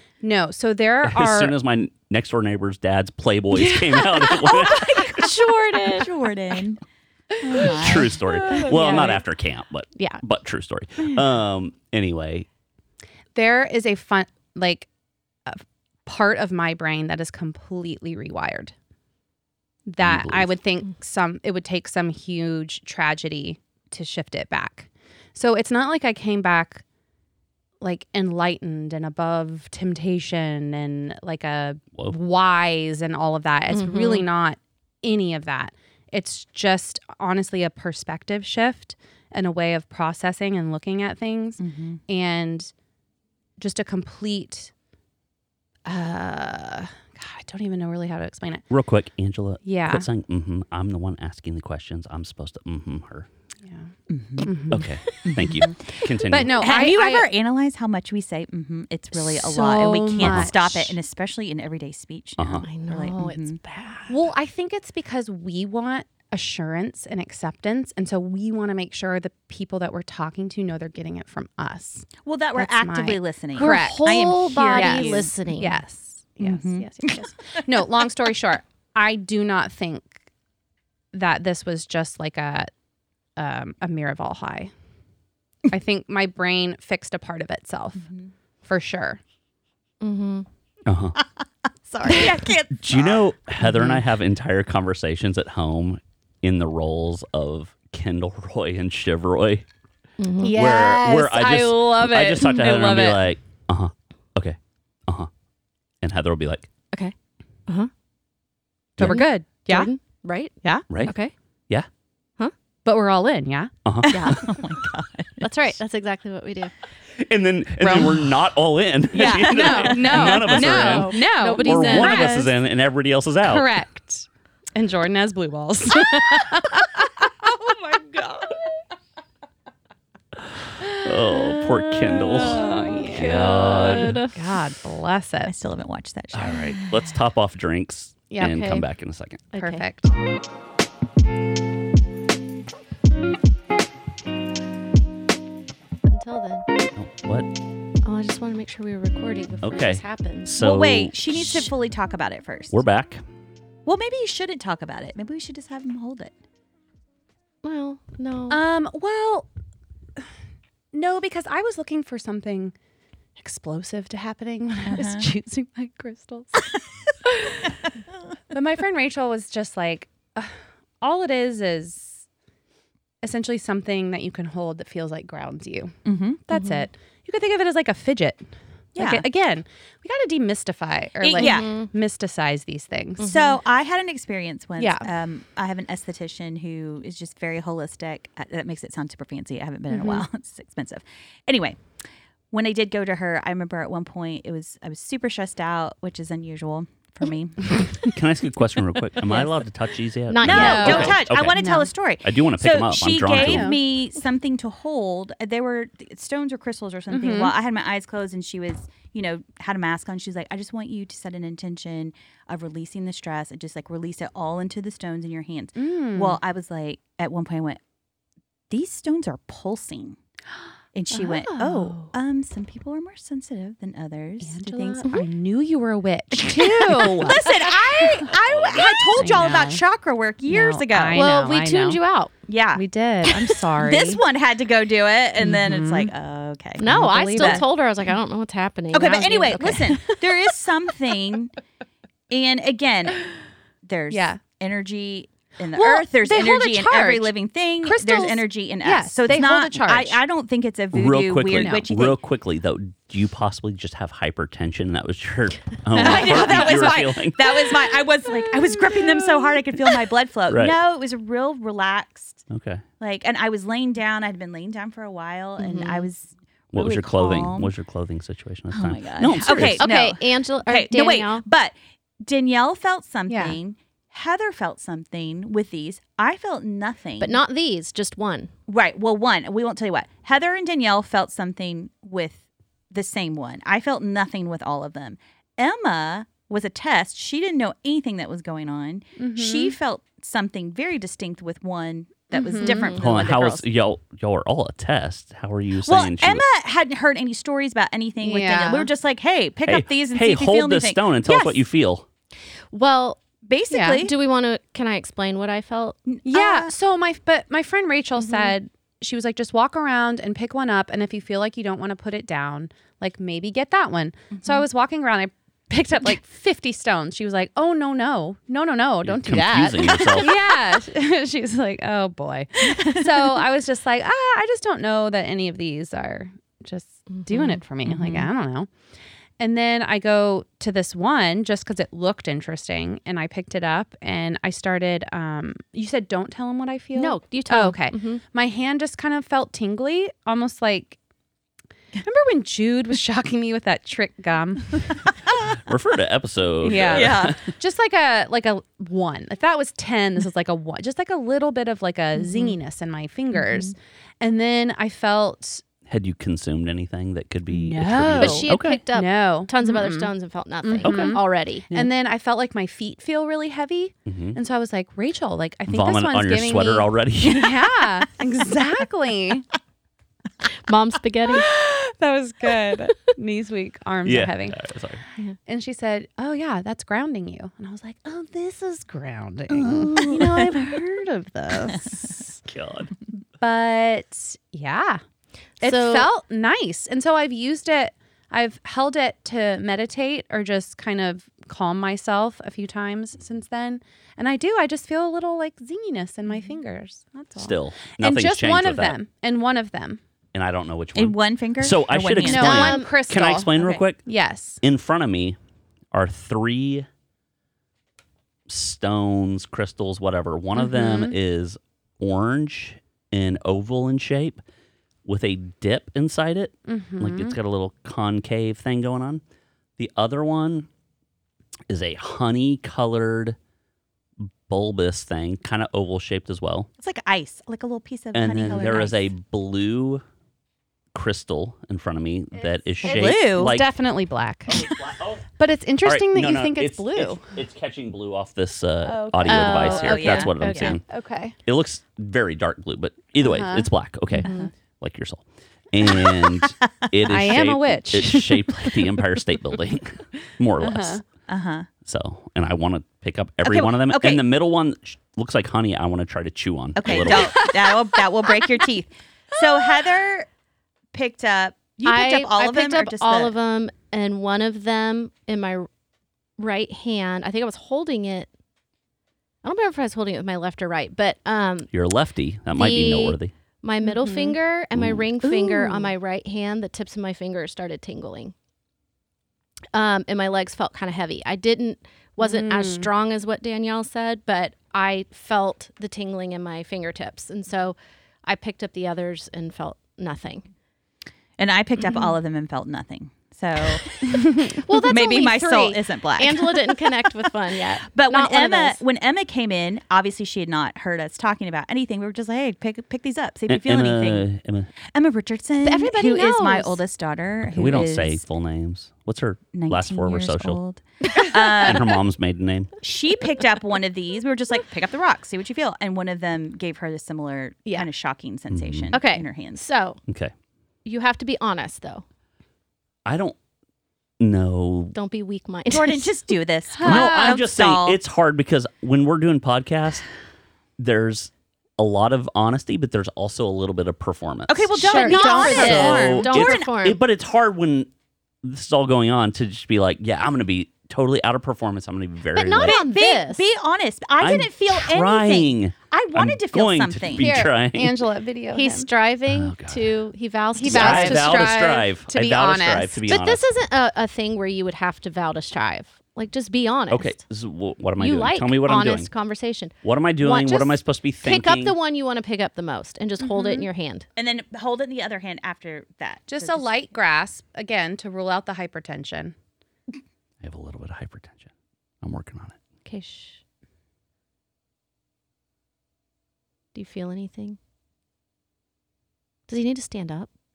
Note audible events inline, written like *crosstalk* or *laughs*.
No. So there *laughs* as are soon as my next door neighbor's dad's Playboys came out, *laughs* it went- Jordan. Jordan. Oh my. true story. Well, not after camp, but Yeah. but true story. Um, anyway, there is a fun like a part of my brain that is completely rewired. That You believe- I would think some it would take some huge tragedy to shift it back. So it's not like I came back like enlightened and above temptation and like a Whoa. wise and all of that. It's Mhm. really not any of that. It's just honestly a perspective shift and a way of processing and looking at things Mhm. and just a complete uh god i don't even know really how to explain it real quick, Angela, yeah *laughs* quit saying mm-hmm. I'm the one asking the questions. I'm supposed to mm-hmm her. Yeah. Okay. Thank you. Continue. Mm-hmm. But no, Have I, you I- ever analyzed how much we say? Mm-hmm, it's really a lot, and we So can't stop much. it, and especially in everyday speech. Uh-huh. I know We're like, it's mhm. bad. Well, I think it's because we want assurance and acceptance. And so we want to make sure the people that we're talking to know they're getting it from us. Well, that we're That's actively my- listening. Her Correct. I am whole hearing body you. listening. Yes. Yes. Mhm. Yes. Yes. Yes. no, long story short, I do not think that this was just like a um, a Miraval high. I think my brain fixed a part of itself Mm-hmm. for sure. Mm-hmm. Uh-huh. Sorry, I can't. *laughs* Do you know Heather and I have entire conversations at home in the roles of Kendall *laughs* Roy and Shiv Roy? Mm-hmm. Yes, where I just- love it. I just talk to I Heather and I'll love be it. like, uh huh, okay, uh huh. And Heather will be like, Okay. Uh huh. so we're good. Yeah. Jordan, right? Yeah. right? Okay. But we're all in. Yeah. Yeah. Oh my god. That's right. That's exactly what we *laughs* do. And then and then we're not all *laughs* in. *laughs* Yeah. *laughs* No. No. None of us no, are in. No. Nobody's Or in. Oh, one of us is in and everybody else is out. Correct. And Jordan has blue balls. Oh my god. Oh, poor Kendall. Oh, yeah. God. God bless I it. still haven't watched that show. All right, let's top off drinks Yeah, and okay. come back in a second. Okay. Perfect. Until then, Oh, what? oh, I just want to make sure we were recording before Okay. this happens. So well, wait. She needs to fully talk about it first. We're back. well, maybe you shouldn't talk about it. Maybe we should just have him hold it. Well, no. Um, well, no, because I was looking for something explosive to happening when I was Uh-huh. choosing my crystals. *laughs* but my friend Rachel was just like, "Ugh, all it is is essentially something that you can hold that feels like grounds you. Mm-hmm. That's it. You could think of it as like a fidget. Like, Yeah. again, we got to demystify or Eh, like yeah. mysticize these things. So I had an experience once. Yeah. Um, I have an esthetician who is just very holistic. Uh, That makes it sound super fancy. I haven't been in a while. *laughs* It's expensive. Anyway, when I did go to her, I remember at one point it was I was super stressed out, which is unusual for me. Can I ask you a question real *laughs* quick? Am I allowed to touch these yet? Not No, Yeah. don't Okay, touch. I okay. want to tell a story. I do want to pick so them up. she I'm drawn to gave them. me something to hold. They were stones or crystals or something. Well, I had my eyes closed and she was, you know, had a mask on. She's like, I just want you to set an intention of releasing the stress and just like release it all into the stones in your hands. Well, Mm. I was like, at one point, I went, these stones are pulsing. And she went, Oh, um, some people are more sensitive than others *laughs* to Angela, things. I knew you were a *laughs* witch too. Listen, I *laughs* I had told I y'all about know. chakra work years No, ago. I well, know, we I tuned know. you out. yeah. *laughs* we did. I'm sorry. *laughs* Mm-hmm. This one had to go do it, and then it's like, oh, okay. No, I believe still it. told her. I was like, I don't know what's happening. Okay, Now but you- anyway, okay. listen, there *laughs* is something, and again, there's Yeah. energy in the Well, earth. There's they hold energy a in every charge. living thing. Crystals- there's energy in us. yes, so it's they hold not. a charge. I, I don't think it's a voodoo real quickly, weird No. witchy real thing. quickly though, do you possibly just have hypertension? and That was *laughs* your own I heartbeat know that you was were my. feeling. *laughs* That was my. I was like, I was gripping them so hard I could feel my blood flow. Right. No, it was a real relaxed. Okay. Like, and I was laying down. I'd been laying down for a while, and I was. Mm-hmm. What was really your clothing? calm. What was your clothing situation at the Oh time? my God. No, I'm Okay, serious. no. Okay, Angela. Or Okay, no, Danielle. wait. But Danielle felt something. Heather felt something with these. I felt nothing. But not these, just one. right. Well, one. We won't tell you what. Heather and Danielle felt something with the same one. I felt nothing with all of them. Emma was a test. She didn't know anything that was going on. Mm-hmm. Mm-hmm. She felt something very distinct with one that was different. From the Hold on. other How girls. was y'all? Y'all are all a test. How are you well, saying? she Emma was- hadn't heard any stories about anything with Yeah. Danielle. We were just like, "Hey, pick hey, up these and hey, see if you feel hold this anything." stone and tell us what you Yes, feel. Well, basically. do we want to? Can I explain what I felt? Yeah. Uh, so my but my friend Rachel said she was like, just walk around and pick one up, and if you feel like you don't want to put it down, like maybe get that one. So I was walking around. I *laughs* picked up like 50 stones. She was like, oh no no no no no, don't do that. Confusing yourself. *laughs* yeah, she was like, oh boy. So I was just like, ah, I just don't know that any of these are just doing it for me. Like I don't know. And then I go to this one just because it looked interesting, and I picked it up and I started. Um, you said, "Don't tell him what I feel." No, you tell. Oh, them. okay. Mhm. My hand just kind of felt tingly, almost like Remember when Jude was shocking me with that trick gum? Refer to episode. Yeah. uh, Yeah. just like a like a one. If that was ten, this was like a *laughs* one. Just like a little bit of like a zinginess in my fingers, and then I felt Had you consumed anything that could be? No. attributed- But she had okay. picked up no tons of other Mm-hmm. Mm-mm. stones and felt nothing Okay. already. And then I felt like my feet feel really heavy, Mhm. and so I was like, Rachel, like I think this Vomit one's on your giving sweater me. *laughs* already. yeah, exactly. Mom spaghetti. *laughs* that was good. Knees weak, arms *laughs* yeah. are heavy. Uh, sorry. And she said, "Oh yeah, that's grounding you." And I was like, "Oh, this is grounding. You know, I've heard of *laughs* this, God. but yeah, it So- felt nice." And so I've used it. I've held it to meditate or just kind of calm myself a few times since then. And I do. I just feel a little like zinginess in my fingers. That's all. Still, and nothing's just changed one with of that, them. And one of them. and I don't know which one. In one finger? So I Or should one hand? No, Explain. one crystal. Can I explain real Okay. quick? Yes. In front of me are three stones, crystals, whatever. One of them is orange and oval in shape with a dip inside it. Mm-hmm. Like it's got a little concave thing going on. The other one is a honey colored bulbous thing, kind of oval shaped as well. It's like ice, like a little piece of And honey then colored there is ice. a blue crystal in front of me that is It's- shaped Blue? like Oh, Definitely black. But it's interesting that you think it's, blue. It's, it's catching blue off this uh, Oh, okay. audio Oh, device here. oh, That's yeah. what I'm Okay. saying. *laughs* okay. It looks very dark blue, but either Uh-huh. way, it's black. Okay, like your soul. *laughs* And it is I am a shaped- witch. It's shaped like the Empire State Building, *laughs* more or less. uh-huh. So, and I want to pick up every Okay, one of them. okay. And the middle one sh- looks like honey. I want to try to chew on. a Okay, little *laughs* don't. That will that will break your teeth. So Heather picked up. You picked I, up all I of picked them, up or just all the- of them, and one of them in my right hand. I think I was holding it. I don't remember if I was holding it with my left or right, but um, You're a lefty. That might be The- noteworthy. my middle Mm-hmm. Mhm. finger and my Ooh. ring finger Ooh. on my right hand, the tips of my fingers started tingling. Um, and my legs felt kind of heavy. I didn't wasn't as Mm. strong as what Danielle said, but I felt the tingling in my fingertips. And so I picked up the others and felt *laughs* nothing. and I picked up all of them and felt nothing. *laughs* So Well, that's maybe only my three. soul isn't black. Angela *laughs* didn't connect with one yet. *laughs* But when Not one of Emma those. when Emma came in, obviously she had not heard us talking about anything. We were just like, "Hey, pick pick these up, see if you And feel Emma, anything." Emma, Emma Richardson, But everybody who is my knows. oldest daughter, who we don't is say full names. What's her 19 last four of her years social? old. And *laughs* her mom's maiden name. she picked up one of these. We were just like, "Pick up the rock, see what you feel," and one of them gave her the similar Yeah. kind of shocking Mm-hmm. sensation Okay. in her *laughs* hands. So Okay. you have to be honest, though. I don't know. Don't be weak minded. Jordan, just do this. Come No, on, I'm don't just stall. saying it's hard because when we're doing podcasts, there's a lot of honesty, but there's also a little bit of performance. Okay, well, don't Sure. be Don't honest. for this. So Don't it's- perform. it- but it's hard when this is all going on to just be like, yeah, I'm going to be totally out of performance. I'm going to be very. *laughs* But not low. on Be, this. be honest. I I'm didn't feel trying. anything. I wanted I'm to feel going something. To be Here, trying. *laughs* Angela, video. He's him. striving Oh, God. to. He vows. He to vows I to vow strive to I be vow to strive. honest. To be but honest. this isn't a, a thing where you would have to vow to strive. Like, just be honest. okay. This is, wh- what am I you doing? like Tell me what I'm honest doing. conversation. What am I doing? Want- what am I just supposed to be thinking? Mm-hmm. Pick up the one you want to pick up the most and just hold it in your hand. and then hold it in the other hand after that. Just a So light grasp, again, to rule out the hypertension. I have a little bit of hypertension. I'm working on it. Okay. Shh. Do you feel anything? Does he need to stand up?